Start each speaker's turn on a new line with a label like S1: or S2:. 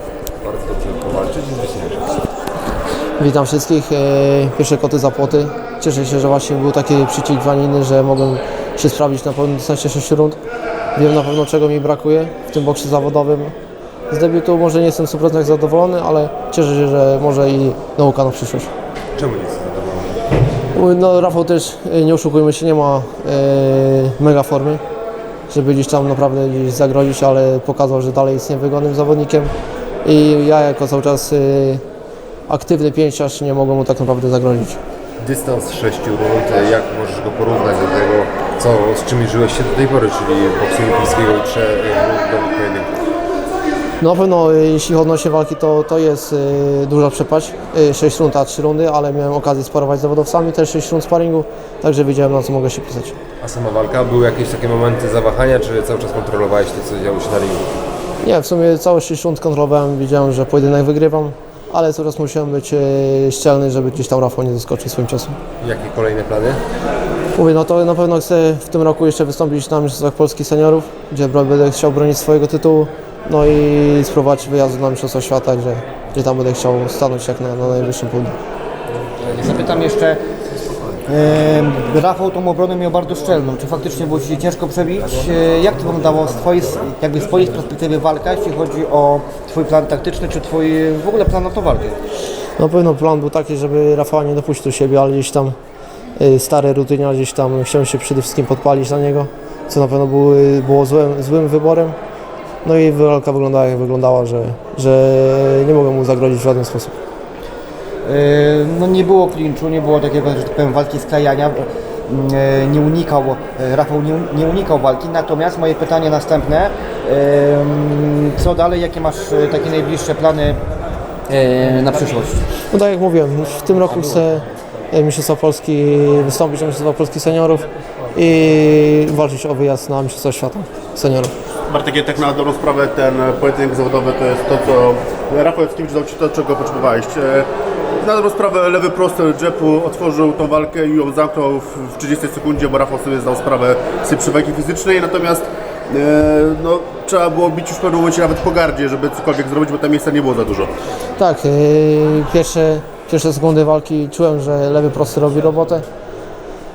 S1: bardzo dobrze powalczyć i zwyciężyć.
S2: Witam wszystkich. E, Pierwsze koty za płoty. Cieszę się, że właśnie był taki przycisk waniny, że mogłem się sprawdzić na pełnym dystansie 6 rund. Wiem na pewno czego mi brakuje w tym boksie zawodowym. Z debiutu może nie jestem 100% zadowolony, ale cieszę się, że może i nauka na przyszłość.
S1: Czemu nie jesteś?
S2: No Rafał też, e, nie oszukujmy się, nie ma e, mega formy, żeby gdzieś tam naprawdę gdzieś zagrozić, ale pokazał, że dalej jest niewygodnym zawodnikiem i ja jako cały czas e, aktywny pięściarz nie mogłem mu tak naprawdę zagrozić.
S1: Dystans 6 rund, jak możesz go porównać do tego, co, z czym mierzyłeś się do tej pory, czyli boksu olimpijskiego i trzech rund do pojedynków?
S2: No na pewno e, jeśli odnośnie walki to, to jest e, duża przepaść, e, 6 rund a 3 rundy, ale miałem okazję sparować z zawodowcami, też 6 rund sparingu, także wiedziałem na co mogę się pisać.
S1: A sama walka, były jakieś takie momenty zawahania, czy cały czas kontrolowałeś to, co działo się na ringu?
S2: Nie, w sumie całe 6 rund kontrolowałem, wiedziałem, że pojedynek wygrywam, ale coraz musiałem być szczelny, żeby gdzieś tam Rafał nie zaskoczył swoim czasem.
S1: Jakie kolejne plany?
S2: Mówię, no to na pewno chcę w tym roku jeszcze wystąpić na Mistrzostwach Polskich Seniorów, gdzie będę chciał bronić swojego tytułu, no i spróbować wyjazdu na Mistrzostwa Świata, gdzie, gdzie tam będę chciał stanąć jak na, na najwyższym polu.
S3: Zapytam jeszcze, e, Rafał tą obronę miał bardzo szczelną. Czy faktycznie było Ci się ciężko przebić? E, jak to wyglądało z twojej, jakby z twojej perspektywy walka, jeśli chodzi o Twój plan taktyczny, czy Twój w ogóle plan na tą walkę?
S2: Na pewno plan był taki, żeby Rafała nie dopuścić do siebie, ale gdzieś tam y, stary rutyniarz, gdzieś tam chciałem się przede wszystkim podpalić na niego, co na pewno było, było złym, złym wyborem. No i walka wyglądała jak wyglądała, że, że nie mogłem mu zagrozić w żaden sposób.
S3: E, No nie było klinczu, nie było takiego, że tak powiem, walki sklejania. E, Nie unikał, e, Rafał nie, nie unikał walki, natomiast moje pytanie następne, co dalej, jakie masz takie najbliższe plany na przyszłość?
S2: No tak jak mówiłem, w tym roku chcę Mistrzostwa Polski wystąpić na Mistrzostwa Polski Seniorów i walczyć o wyjazd na Mistrzostwa Świata Seniorów.
S4: Bartek, tak na dobrą sprawę ten pojedynek zawodowy to jest to, co Rafał Jackiewicz dał Ci to, czego potrzebowałeś. E, Na dobrą sprawę lewy prosty Jeppu otworzył tą walkę i ją zamknął w w 30 sekundzie, bo Rafał sobie zdał sprawę z tej przewagi fizycznej, natomiast e, no, trzeba było bić już w pewnym momencie nawet po gardzie, żeby cokolwiek zrobić, bo tam miejsca nie było za dużo.
S2: Tak, y, pierwsze, pierwsze sekundy walki czułem, że lewy prosty robi robotę.